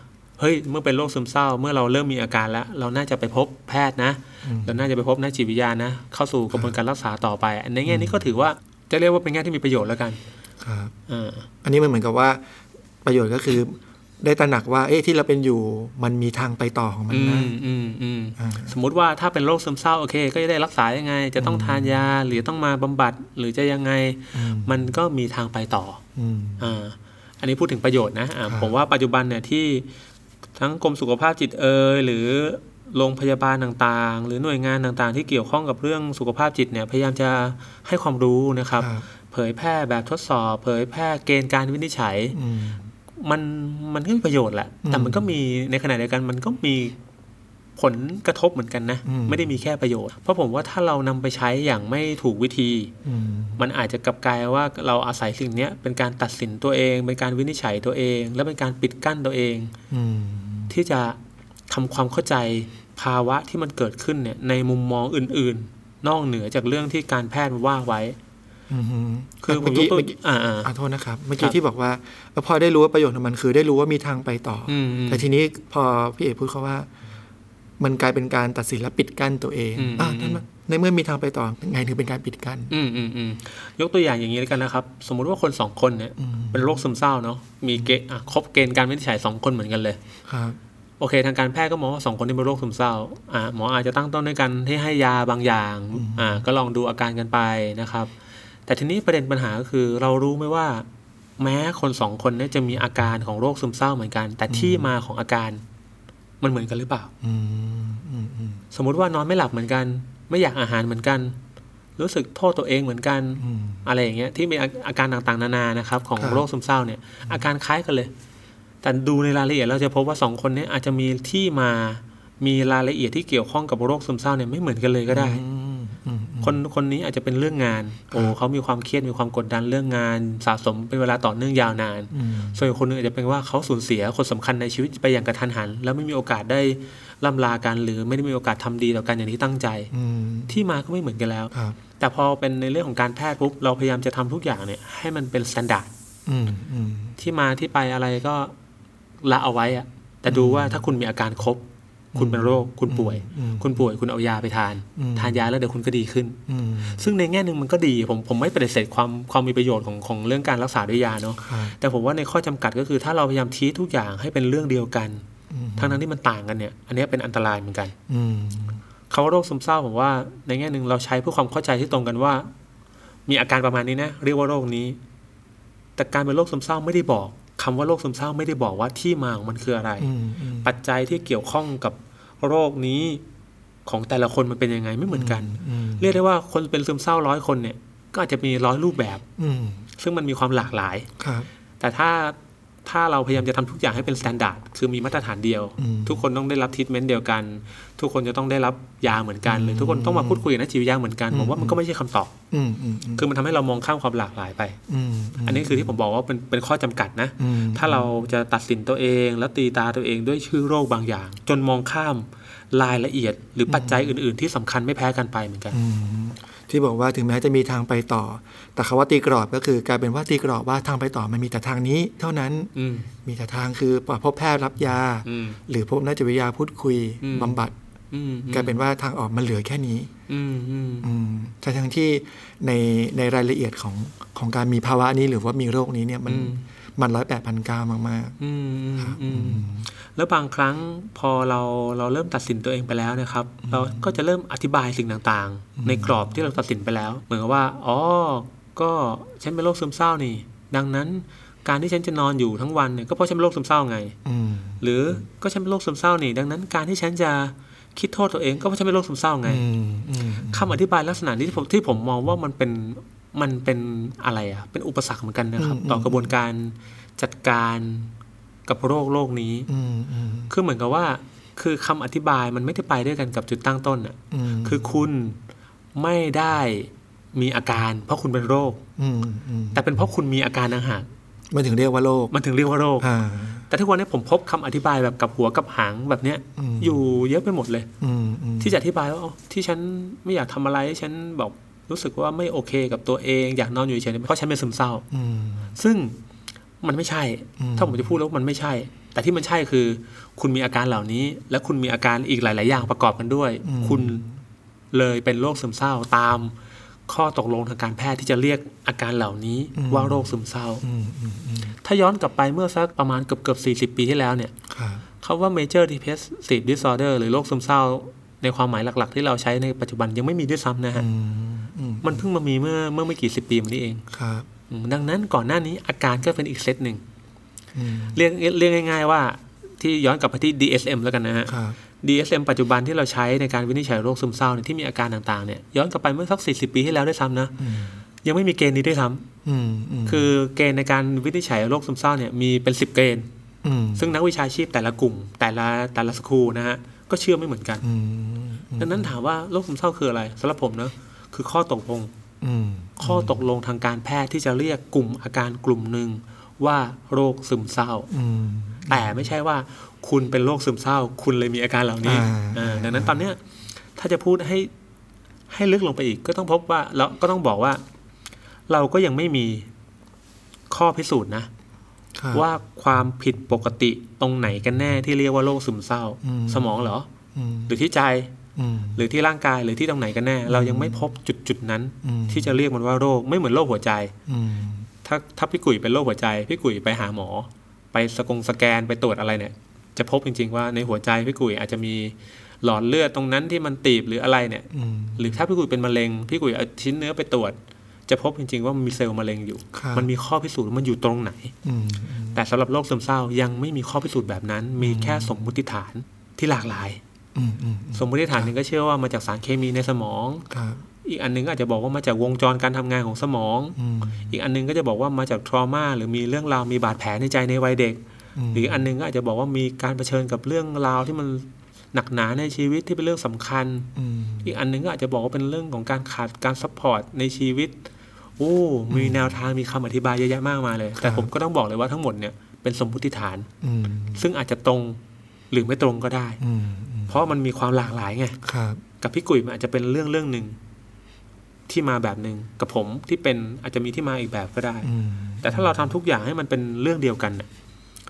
เฮ้ย เมื่อเป็นโรคซึมเศร้า เมื่อเราเริ่มมีอาการแล้ว เราน่าจะไปพบแพทย์นะ เราน่าจะไปพบนักจิตวิทยานะ เข้าสู่กระบวนการรักษาต่อไป ในแง่นี้ก็ถือว่าจะเรียกว่าเป็นแง่ที่มีประโยชน์แล้วกัน ครับ เออ อันนี้มันเหมือนกับว่าประโยชน์ก็คือได้ตระหนักว่า เอ๊ะที่เราเป็นอยู่มันมีทางไปต่อของมัน อื นะ มอืมอืม อ่า สมมุติว่าถ้าเป็นโรคซึมเศร้าโอเค ก็จะได้รักษายังไง จะต้องทานยา หรือต้องมาบำบัด หรือจะยังไง อืม มันก็มีทางไปต่อ อืม อ่าอันนี้พูดถึงประโยชน์นะอ่า ครับ ผมว่าปัจจุบันเนี่ยที่ทั้งกรมสุขภาพจิตเอยหรือโรงพยาบาลต่างๆ หรือหน่วยงานต่างๆ ที่เกี่ยวข้องกับเรื่องสุขภาพจิตเนี่ยพยายามจะให้ความรู้นะครับ ครับ เผยแพร่แบบทดสอบ เผยแพร่เกณฑ์การวินิจฉัย อืม มันมันก็มีประโยชน์แหละ แต่ อืม มันก็มีในขณะเดียวกัน มันก็มีผลกระทบเหมือนกันนะ อืม ไม่ได้มีแค่ประโยชน์ เพราะผมว่าถ้าเรานำไปใช้อย่างไม่ถูกวิธี อืม มันอาจจะกลับกลายว่าเราอาศัยสิ่งเนี้ยเป็นการตัดสินตัวเอง เป็นการวินิจฉัยตัวเอง และเป็นการปิดกั้นตัวเอง อืม ที่จะทำความเข้าใจภาวะที่มันเกิดขึ้นเนี่ยในมุมมองอื่น ๆ นอกเหนือจากเรื่องที่การแพทย์ว่าไว้ อืมฮึ คือผม เมื่อย ก กี้ ตัว เมื่อกี้ อ่าอ่า อ่ะโทษนะครับ เมื่อ ค กี้ รับ ที่บอกว่าเอ่อพอได้รู้ว่าประโยชน์ของมันคือได้รู้ว่ามีทางไปต่ออ อืมอืม แต่ทีนี้พอพี่เอกพูดเขาว่า มันกลายเป็นการตัดสินและปิดกั้นตัวเอง อืม อ่ะ อืม นั่นมันในเมื่อมีทางไปต่อไงถึงเป็นการปิดกั้น อืมอืมอืมยกตัวอย่างอย่างนี้แล้วกันนะครับ สมมุติว่าคนสองคนเนี่ย อืม เป็นโรคซึมเศร้าเนาะมีเกณฑ์อ่ะครบเกณฑ์การวินิจฉัยสองคนเหมือนกันเลย ครับ โอเค ทางการแพทย์ก็มองว่าสองคนนี้เป็นโรคซึมเศร้าอ่ะหมออาจจะตั้งต้นด้วยกันที่ให้ยาบางอย่าง อืม อ่ะก็ลองดูอาการกันไปนะครับ แต่ทีนี้ประเด็นปัญหาก็คือเรารู้ไหมว่า แม้คนสองคนเนี่ยจะมีอาการของโรคซึมเศร้าเหมือนกัน แต่ที่มาของอาการมันเหมือนกันหรือเปล่า อืมอืมอืม สมมุติว่านอนไม่หลับเหมือนกัน ไม่อยากอาหารเหมือนกัน รู้สึกโทษตัวเองเหมือนกัน อืม อะไรอย่างเงี้ยที่มีอาอาการต่างๆ นานานะครับ ของ ครับ โรคซึมเศร้าเนี่ย อาการคล้ายกันเลย แต่ดูในรายละเอียดเราจะพบว่าสองคนเนี้อาจจะมีที่มามีรายละเอียดที่เกี่ยวข้องกับโรคซึมเศร้าเนี่ยไม่เหมือนกันเลยก็ได้ อืมอืมอืม คนคนนี้อาจจะเป็นเรื่องงาน โอ้ ครับ เขามีความเครียดมีความกดดันเรื่องงาน สะสมเป็นเวลาต่อเนื่องยาวนาน อืม ส่วนอีกคนหนึงอาจจะเป็นว่าเขาสูญเสียคนสำคัญในชีวิตไปอย่างกระทันหัน แล้วไม่มีโอกาสได้ล่ำลากันหรือไม่ได้มีโอกาสทำดีต่อกันอย่างที่ตั้งใจ อืม ที่มาก็ไม่เหมือนกันแล้ว ครับ แต่พอเป็นในเรื่องของการแพทย์ปุ๊บเราพยายามจะทำทุกอย่างเนี่ยให้มันเป็นสแตนดาร์ด อืมอืม ที่มาที่ไปอะไรก็ละเอาไว้อะแต่ดูว่าถ้าคุณมีอาการครบ คุณเป็นโรค คุณป่วย อืม คุณป่วยคุณเอายาไปทาน อืม ทานยาแล้วเดี๋ยวคุณก็ดีขึ้น อืม ซึ่งในแง่หนึ่งมันก็ดี ผมผมไม่ปฏิเสธความความมีประโยชน์ของของเรื่องการรักษาด้วยยาเนาะ ครับ แต่ผมว่าในข้อจำกัดก็คือถ้าเราพยายามทีทุกอย่างให้เป็นเรื่องเดียวกัน อืม ทั้งนั้นที่มันต่างกันเนี่ย อันเนี้ยเป็นอันตรายเหมือนกัน อืม คำว่าโรคซึมเศร้าผมว่าในแง่หนึ่งเราใช้เพื่อความเข้าใจที่ตรงกันว่า มีอาการประมาณนี้นะเรียกว่าโรคนี้ แต่การเป็นโรคซึมเศร้าไม่ได้บอกคำว่าโรคซึมเศร้าไม่ได้บอกว่าที่มาของมันคืออะไร อืมอืม ปัจจัยที่เกี่ยวข้องกับโรคนี้ของแต่ละคนมันเป็นยังไงไม่เหมือนกัน อืม เรียกได้ว่าคนเป็นซึมเศร้าร้อยคนเนี่ย ก็อาจจะมีร้อยรูปแบบ อืม ซึ่งมันมีความหลากหลาย ครับ แต่ถ้าถ้าเราพยายามจะทำทุกอย่างให้เป็นสแตนดาร์ดคือมีมาตรฐานเดียว อืม ทุกคนต้องได้รับทรีทเมนต์เดียวกัน ทุกคนจะต้องได้รับยาเหมือนกันหรือทุกคนต้องมาพูดคุยกับนักจิตวิทยาเหมือนกันผมว่ามัน อืม ก็ไม่ใช่คำตอบ อืมอืมอืม คือมันทำให้เรามองข้ามความหลากหลายไป ม อันนี้คือที่ผมบอกว่าเป็นเป็นข้อจำกัดนะ ม ถ้าเราจะตัดสินตัวเองแล้วตีตาตัวเองด้วยชื่อโรคบางอย่าง จนมองข้ามรายละเอียด หรือปัจจัยอื่น ๆ ที่สำคัญไม่แพ้กันไปเหมือนกัน อืมที่บอกว่าถึงแม้จะมีทางไปต่อ แต่คำว่าตีกรอบก็คือกลายเป็นว่าตีกรอบว่าทางไปต่อมันมีแต่ทางนี้ เท่านั้น อืม มีแต่ทางคือพบแพทย์รับยา อืม หรือพบนักจิตวิทยาพูดคุย อืม บำบัด อืม กลายเป็นว่าทางออกมันเหลือแค่นี้ อืมอืม อืมแต่ทั้งที่ในในรายละเอียดของของการมีภาวะนี้หรือว่ามีโรคนี้เนี่ยมัน อืม มันร้อยแปดพันเก้ามาก อืมอืมอืม อืม แล้วบางครั้งพอเราเราเริ่มตัดสินตัวเองไปแล้วนะครับ เราก็จะเริ่มอธิบายสิ่งต่างๆ ในกรอบที่เราตัดสินไปแล้ว เหมือนกับว่าอ๋อก็ฉันเป็นโรคซึมเศร้านี่ ดังนั้นการที่ฉันจะนอนอยู่ทั้งวันเนี่ยก็เพราะฉันเป็นโรคซึมเศร้าไง ๆอืม หรือก็ฉันเป็นโรคซึมเศร้านี่ ดังนั้นการที่ฉันจะคิดโทษตัวเองก็เพราะฉันเป็นโรคซึมเศร้าไง อืมอืม คำอธิบายลักษณะนี้ที่ผมที่ผมมองว่ามันเป็นมันเป็นอะไรอะเป็นอุปสรรคเหมือนกันนะครับ ต่อกระบวนการจัดการกับโรคโรคนี้ อืมอืม คือเหมือนกับว่า คือคำอธิบายมันไม่ได้ไปด้วยกันกับจุดตั้งต้นอ่ะ อืม คือคุณไม่ได้มีอาการ เพราะคุณเป็นโรค มอืม แต่เป็นเพราะคุณมีอาการต่างหาก มันถึงเรียกว่าโรค มันถึงเรียกว่าโรค อ่า แต่ทุกวันนี้ผมพบคำอธิบายแบบกับหัวกับหางแบบเนี้ย อืม อยู่เยอะไปหมดเลย อืมอืม ที่จะอธิบายว่าเอ้าที่ฉันไม่อยากทำอะไรฉันแบบรู้สึกว่าไม่โอเคกับตัวเองอยากนอนอยู่เฉยๆเพราะฉันเป็นซึมเศร้า อืม ซึ่งมันไม่ใช่ อืม ถ้าผมจะพูดแล้วมันไม่ใช่ แต่ที่มันใช่คือ คุณมีอาการเหล่านี้ และคุณมีอาการอีกหลาย ๆ อย่างประกอบกันด้วย คุณเลยเป็นโรคซึมเศร้าตาม ข้อตกลงทางการแพทย์ที่จะเรียกอาการเหล่านี้ว่าโรคซึมเศร้า อืมอืมอืม ถ้าย้อนกลับไปเมื่อสักประมาณเกือบเกือบ40 ปีที่แล้วเนี่ย ครับ คำว่า major depressive disorder หรือโรคซึมเศร้า ในความหมายหลัก ๆ ที่เราใช้ในปัจจุบันยังไม่มีด้วยซ้ำนะฮะ อืมอืม มันเพิ่งมามีเมื่อเมื่อไม่กี่สิบปีมานี้เอง ครับ อืมดังนั้นก่อนหน้านี้อาการก็เป็นอีกเซตหนึ่ง อืม เรียกเรียกง่ายๆว่าที่ย้อนกลับไปที่ DSM แล้วกันนะฮะ ครับ DSM ปัจจุบันที่เราใช้ในการวินิจฉัยโรคซึมเศร้าเนี่ยที่มีอาการต่างๆเนี่ยย้อนกลับไปเมื่อสัก 40 ปีที่แล้วด้วยซ้ำนะ อืม ยังไม่มีเกณฑ์นี้ด้วยซ้ อืมม ำคือเกณฑ์ในการวินิจฉัยโรคซึมเศร้าเนี่ยมีเป็นสิบเกณฑ์ ม ซึ่งนักวิชาชีพแต่ละกลุ่ม แต่ละแต่ละสคูลนะฮะก็เชื่อไม่เหมือนกัน อืม ดังนั้นถามว่าโรคซึมเศร้าคืออะไรสำหรับผมเนอะคือข้อตกลง อืม ข้อตกลงทางการแพทย์ที่จะเรียกกลุ่มอาการกลุ่มหนึ่งว่าโรคซึมเศร้า อืม แต่ไม่ใช่ว่าคุณเป็นโรคซึมเศร้า คุณเลยมีอาการเหล่านี้ อ่า เออดังนั้นตอนเนี้ยถ้าจะพูดให้ให้ลึกลงไปอีกก็ต้องพบว่าเราก็ต้องบอกว่า เราก็ยังไม่มีข้อพิสูจน์นะ ครับ ว่าความผิดปกติตรงไหนกันแน่ที่เรียกว่าโรคซึมเศร้า อืม สมองเหรอ อืม หรือที่ใจ อืม หรือที่ร่างกายหรือที่ตรงไหนกันแน่ เรายังไม่พบจุดจุดๆนั้น อืม ที่จะเรียกมันว่าโรคไม่เหมือนโรคหัวใจ อืม ถ้าถ้าพี่กุยเป็นโรคหัวใจ พี่กุยไปหาหมอ ไปสกงสแกนไปตรวจอะไรเนี่ย จะพบจริง ๆ ว่าในหัวใจพี่กุยอาจจะมีหลอดเลือดตรงนั้นที่มันตีบหรืออะไรเนี่ย อืม หรือถ้าพี่กุยเป็นมะเร็งพี่กุยเอาชิ้นเนื้อไปตรวจ จะพบจริง ๆ ว่ามันมีเซลล์มะเร็งอยู่ ครับ มันมีข้อพิสูจน์ว่ามันอยู่ตรงไหน อืม แต่สำหรับโรคซึมเศร้ายังไม่มีข้อพิสูจน์แบบนั้น มีแค่สมมุติฐานที่หลากหลาย อืมอืม สมมุติฐานหนึ่งก็เชื่อว่ามาจากสารเคมีในสมอง ครับ อีกอันหนึงก็อาจจะบอกว่ามาจากวงจรการทำงานของสมอง อืม อีกอันหนึงก็จะบอกว่ามาจากทรมาหรือมีเรื่องราวมีบาดแผลในใจในวัยเด็ก ม หรืออันหนึงก็อาจจะบอกว่ามีการเผชิญกับเรื่องราวที่มันหนักหนาในชีวิตที่เป็นเรื่องสำคัญ อืม อีกอันหนึงก็อาจจะบอกว่าเป็นเรื่องของการขาดการซัพพอร์ตในชีวิต โอ้ มีแนวทางมีคำอธิบายเยอะแยะมากมายเลย แต่ผมก็ต้องบอกเลยว่าทั้งหมดเนี่ยเป็นสมมติฐาน อืม ซึ่งอาจจะตรงหรือไม่ตรงก็ได้ อืมอืม เพราะมันมีความหลากหลายไง ครับ กับพี่กุยมันอาจจะเป็นเรื่องเรื่องหนึ่งที่มาแบบหนึ่งกับผมที่เป็นอาจจะมีที่มาอีกแบบก็ได้ อืม แต่ถ้าเราทำทุกอย่างให้มันเป็นเรื่องเดียวกันน่ะ